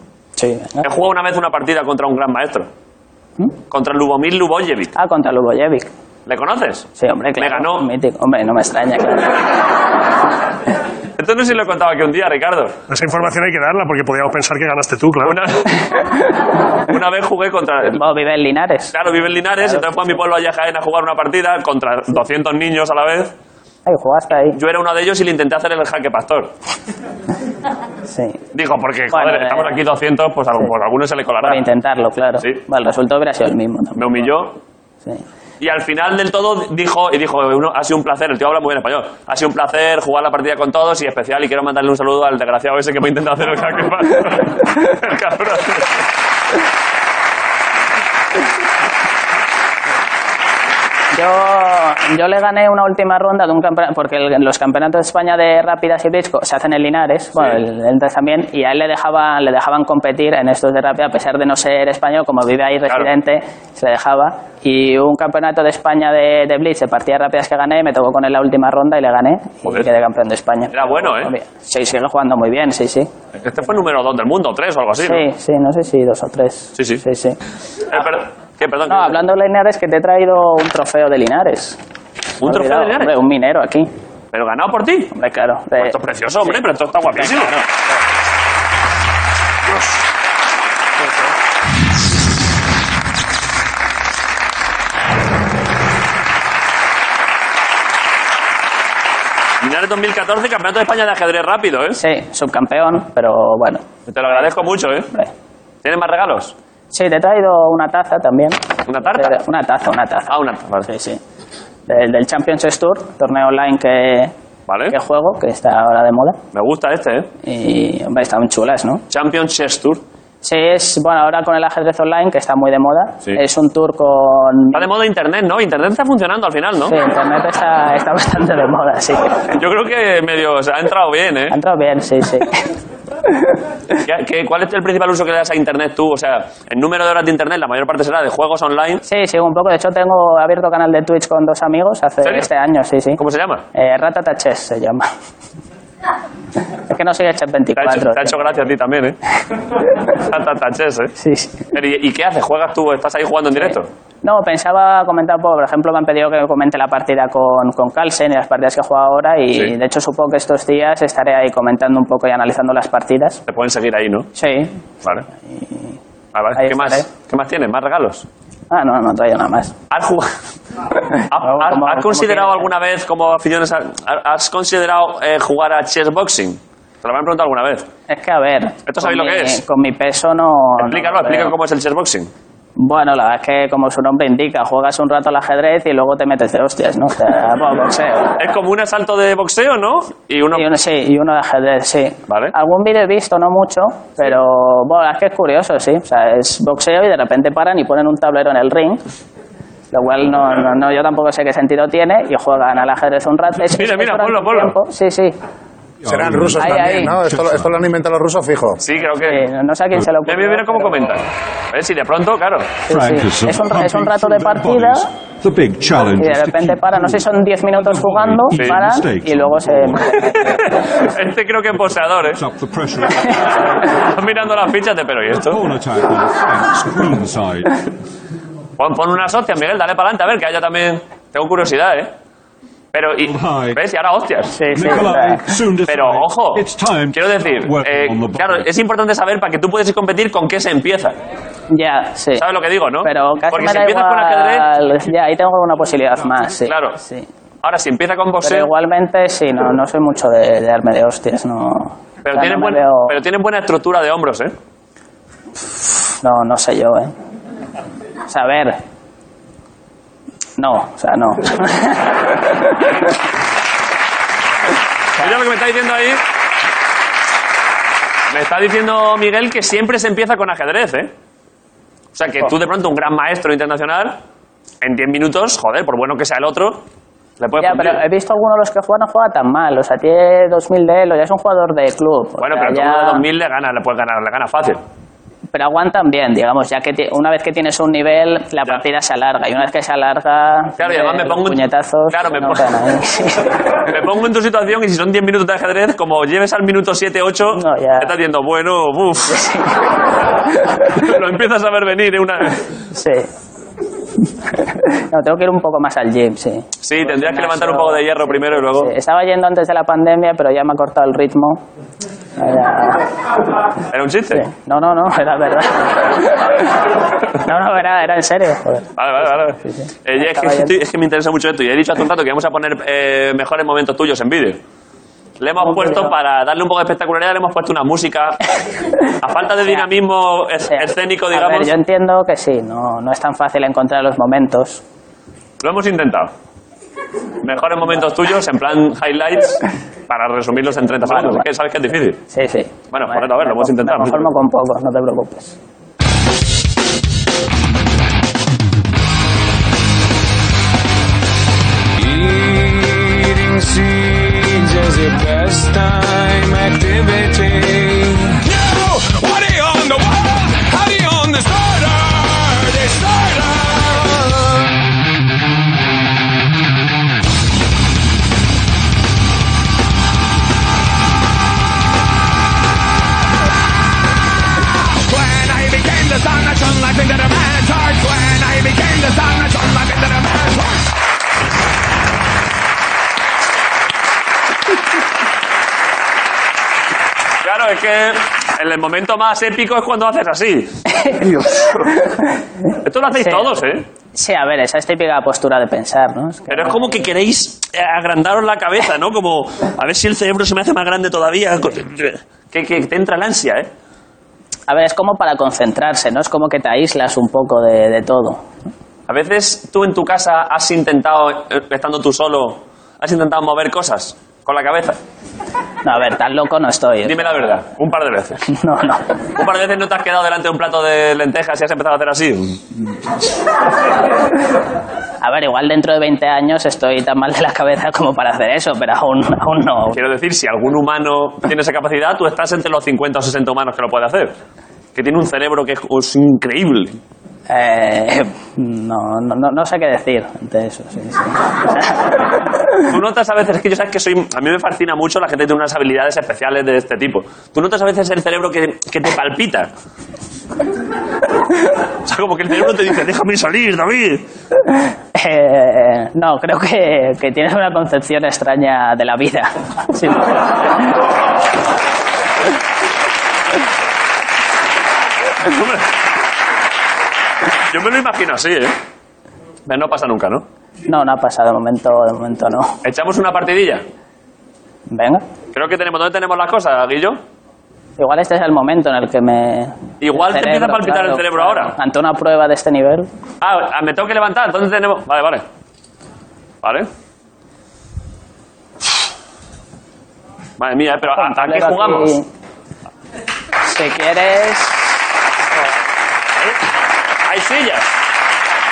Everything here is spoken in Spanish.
Sí, venga. He jugado una vez una partida contra un gran maestro. ¿Mm? Contra Lubomir Lubojevic. Ah, contra Lubojevic. ¿Le conoces? Sí, hombre, claro. ganó. Mítico. Hombre, no me extraña, claro. Esto no sé si lo he contado aquí un día, Ricardo. Esa información hay que darla porque podíamos pensar que ganaste tú, claro. Una, una vez jugué contra... Bueno, vive en Linares. Claro, vive en Linares, entonces fue a mi pueblo allá a Jaén a jugar una partida contra 200 niños a la vez. Ahí jugaste ahí. Yo era uno de ellos y le intenté hacer el jaque pastor. Sí. Digo, porque, Bueno, joder, eh, estamos aquí 200, pues a, lo- pues a alguno se le Para colará. intentarlo, claro. Sí. Vale, el resultado hubiera sido el mismo. tampoco. Me humilló, Sí. Y al final del todo dijo, y dijo "Uno, ha sido un placer, el tío habla muy bien español, ha sido un placer jugar la partida con todos y especial y quiero mandarle un saludo al desgraciado ese que me ha intentado hacer el jaque mate". El cabrón. Yo, yo le gané una última ronda de un campeonato, porque el- los campeonatos de España de rápidas y brisco se hacen en Linares, bueno, el, el de también, y a él le dejaban, le dejaban competir en estos de rápida, a pesar de no ser español, como vive ahí Claro. residente, se le dejaba. Y un campeonato de España de, de blitz, de partidas rápidas que gané, me tocó con él la última ronda y le gané, Joder. y quedé campeón de España. Era bueno, ¿eh? Sí, sigue jugando muy bien, sí, sí. Este fue número 2 del mundo, 3 o algo así. ¿no? Sí, sí, no sé si dos o tres. Sí, sí. sí, sí. Eh, per- ¿qué, perdón? No, ¿qué? hablando de Linares, que te he traído un trofeo de Linares. ¿Un Me trofeo he de olvidado, Linares? hombre, un minero aquí. ¿Pero ganado por ti? Hombre, claro. de- Esto es precioso, hombre, pero esto está guapísimo. Linares 2014, Campeonato de España de ajedrez rápido, ¿eh? Sí, subcampeón, pero bueno. Te lo agradezco mucho, ¿eh? hombre. ¿Tienes más regalos? Sí, te he traído una taza también. ¿Una tarta? De- Una taza, una taza. Ah, una taza. Sí, sí. Del, del Champions Tour, torneo online que, Vale. que juego, que está ahora de moda. Me gusta este, ¿eh? Y, hombre, están chulas, ¿no? Champion Chess Tour. Sí, es, bueno, ahora con el ajedrez online, que está muy de moda. Sí. Es un tour con... Está de moda Internet, ¿no? Internet está funcionando al final, ¿no? Sí, internet está, está bastante de moda, sí. Ha Yo creo que medio o sea, ha entrado bien, ¿eh? entrado bien, sí, sí. ¿Qué- qué- cuál es el principal uso que le das a Internet tú? O sea, el número de horas de Internet, la mayor parte será de juegos online. Sí, sí, un poco. De hecho, tengo abierto canal de Twitch con dos amigos hace ¿Serio? este año, sí, sí. ¿Cómo se llama? Eh, Ratata Chess se llama. es que no sigue Chess Te ha, hecho, 24. te ha hecho gracia a ti también, ¿eh? Tata taches, ¿eh? Sí, sí. Pero, ¿y, y qué haces? ¿Juegas tú? ¿Estás ahí jugando en directo? No, pensaba comentar, por ejemplo, me han pedido que comente la partida con, con Carlsen y las partidas que he jugado ahora y Sí. de hecho supongo que estos días estaré ahí comentando un poco y analizando las partidas. Te pueden seguir ahí, ¿no? Sí. Vale. Ah, vale. Ahí ¿Qué, más? estaré. ¿Qué más tienes? ¿Más regalos? Ah, no, no traigo nada más. ¿Has, jugado- ¿Has- has- Como- como- has como considerado quieras. alguna vez, como aficiones, a- has considerado eh, jugar a chess boxing? Te lo han preguntado alguna vez. Es que a ver... con sabéis lo mi- que es? Con mi peso no... no Explícalo, lo explica veo. cómo es el chess boxing. Bueno, la verdad es que como su nombre indica, juegas un rato al ajedrez y luego te metes de hostias, ¿no? O sea, bueno, boxeo. Es como un asalto de boxeo, ¿no? Y uno. Y uno, sí, y uno de ajedrez, sí. Vale. Algún vídeo he visto, no mucho, pero bueno, es que es curioso, sí. O sea, es boxeo y de repente paran y ponen un tablero en el ring. Lo cual no, no, no- yo tampoco sé qué sentido tiene y juegan al ajedrez un rato. Es- Mira, es mira, durante ponlo, un ponlo. Eh, tiempo. Sí, sí. Serán rusos Ahí, también, ahí. ¿no? Esto, lo- esto lo han inventado los rusos, fijo. Sí, creo Eh, que. no sé a quién se lo Mira, mira, mira cómo comentan. A ver si de pronto, claro. Es un- es un rato de partida. The big Y challenge. de repente paran, no sé si son 10 minutos jugando, Sí. paran y luego se... Este creo que es poseador, ¿eh? Keeps up the pressure. Estás mirando las fichas de, pero ¿y esto? Corner tackle defense, greenside. Pon, pon una hostia, Miguel, dale para adelante, a ver, que haya también. Tengo curiosidad, ¿eh? Pero, y, Ay. ¿ves? Y ahora hostias. Sí, sí, o sea, Nikolai soon decides Pero ojo, it's time to quiero decir, start working eh, on the claro, body. es importante saber para que tú puedes competir con qué se empieza. ya, sí. ¿Sabes lo que digo, no? Pero casi Porque me si da empiezas con ajedrez, igual. pues, Ya, ahí tengo una posibilidad más, sí. Claro. Sí. ahora si empieza con Pero boxeo, igualmente, sí, no, no soy mucho de, de darme de hostias, no. pero, o sea, tienes no me buen- veo- pero tienes buena estructura de hombros, ¿eh? No, no sé yo, ¿eh? O sea, a ver. No, o sea, no. Mira lo que me está diciendo ahí. Me está diciendo Miguel que siempre se empieza con ajedrez, ¿eh? O sea, que Oh. tú de pronto un gran maestro internacional, en 10 minutos, joder, por bueno que sea el otro, le puedes Ya, fundir. pero eh, he visto algunos de los que juegan no juega tan mal. O sea, tiene 2000 de Elo, ya es un jugador de club. O Bueno, sea, pero tú ya- uno de 2000 le gana, le puedes ganar, le gana fácil. Pero aguantan bien, digamos, ya que ti- una vez que tienes un nivel, la partida se alarga. Y una vez que se alarga, Claro, y eh, además me los pongo en- puñetazos. ¿eh? claro, se me notan pongo- ahí. Me pongo en tu situación y si son 10 minutos de ajedrez, como lleves al minuto 7, 8, No, ya. estás diciendo, bueno, uff. Lo empiezas a ver venir, ¿eh? Una... sí. No, tengo que ir un poco más al gym, sí. Sí, tendrías que gimnasio, levantar un poco de hierro Pues sí, primero y luego. Sí, Estaba yendo antes de la pandemia, pero ya me ha cortado el ritmo. Era- Era un chiste. No, no, no, era verdad. No, no, era, era en serio. joder. Vale, vale, vale. Eh, ya es, que, Estaba yendo. estoy- es que me interesa mucho esto y he dicho hace un rato que vamos a poner eh, mejores momentos tuyos en vídeo. Le hemos Hombre, puesto, no. para darle un poco de espectacularidad, le hemos puesto una música. A falta de dinamismo es- O sea, escénico, a digamos, ver, yo entiendo que sí, no, no es tan fácil encontrar los momentos. lo hemos intentado. Mejores momentos tuyos, en plan highlights, para resumirlos en 30 segundos. vale. Es que sabes que es difícil. Sí, sí. Bueno, Juaneta, a ver, lo me hemos con- intentado. Me conformo con poco, no te preocupes. Eating seeds is a pastime activity. Yeah, what are you on the wall? How do you on the starter? The starter. When I became the sun, I shone like into the man's heart. When I became the sun, I shone like into the man's heart. Claro, es que en el momento más épico es cuando haces así. Esto lo hacéis Sí. todos, ¿eh? Sí, a ver, esa es típica postura de pensar, ¿no? Es que- Pero es como que queréis eh, agrandaros la cabeza, ¿no? Como, a ver si el cerebro se me hace más grande todavía. Que, que te entra el ansia, ¿eh? A ver, es como para concentrarse, ¿no? Es como que te aíslas un poco de, de todo. A veces tú en tu casa has intentado, eh, estando tú solo, has intentado mover cosas con la cabeza. No, a ver, tan loco no estoy. ¿eh? Dime la verdad, un par de veces. No, no. Un par de veces no te has quedado delante de un plato de lentejas y has empezado a hacer así. A ver, igual dentro de 20 años estoy tan mal de la cabeza como para hacer eso, pero aún, aún no. Quiero decir, si algún humano tiene esa capacidad, tú estás entre los 50 o 60 humanos que lo puede hacer. Que tiene un cerebro que es- es increíble. Eh, no, no, no- no sé qué decir ante eso. sí, sí. Tú notas a veces, es que yo sabes que soy. A mí me fascina mucho la gente que tiene unas habilidades especiales de este tipo. Tú notas a veces el cerebro que, que te palpita. O sea, como que el cerebro te dice, déjame salir, David. Eh, no, creo que, que tienes una concepción extraña de la vida. Sí. Hombre, Yo me lo imagino así, ¿eh? Pero no pasa nunca, ¿no? No, no ha pasado, de momento, de momento no. Echamos una partidilla. Venga. Creo que tenemos. ¿Dónde tenemos las cosas, Guillo? Igual este es el momento en el que me... Igual te el empieza a palpitar el cerebro ahora. Ante una prueba de este nivel. Ah, ah, me tengo que levantar. ¿Dónde tenemos? Vale, vale. Vale. Madre mía, ¿eh? pero ¿a, a qué Leo aquí, jugamos? Si quieres... Hay sillas.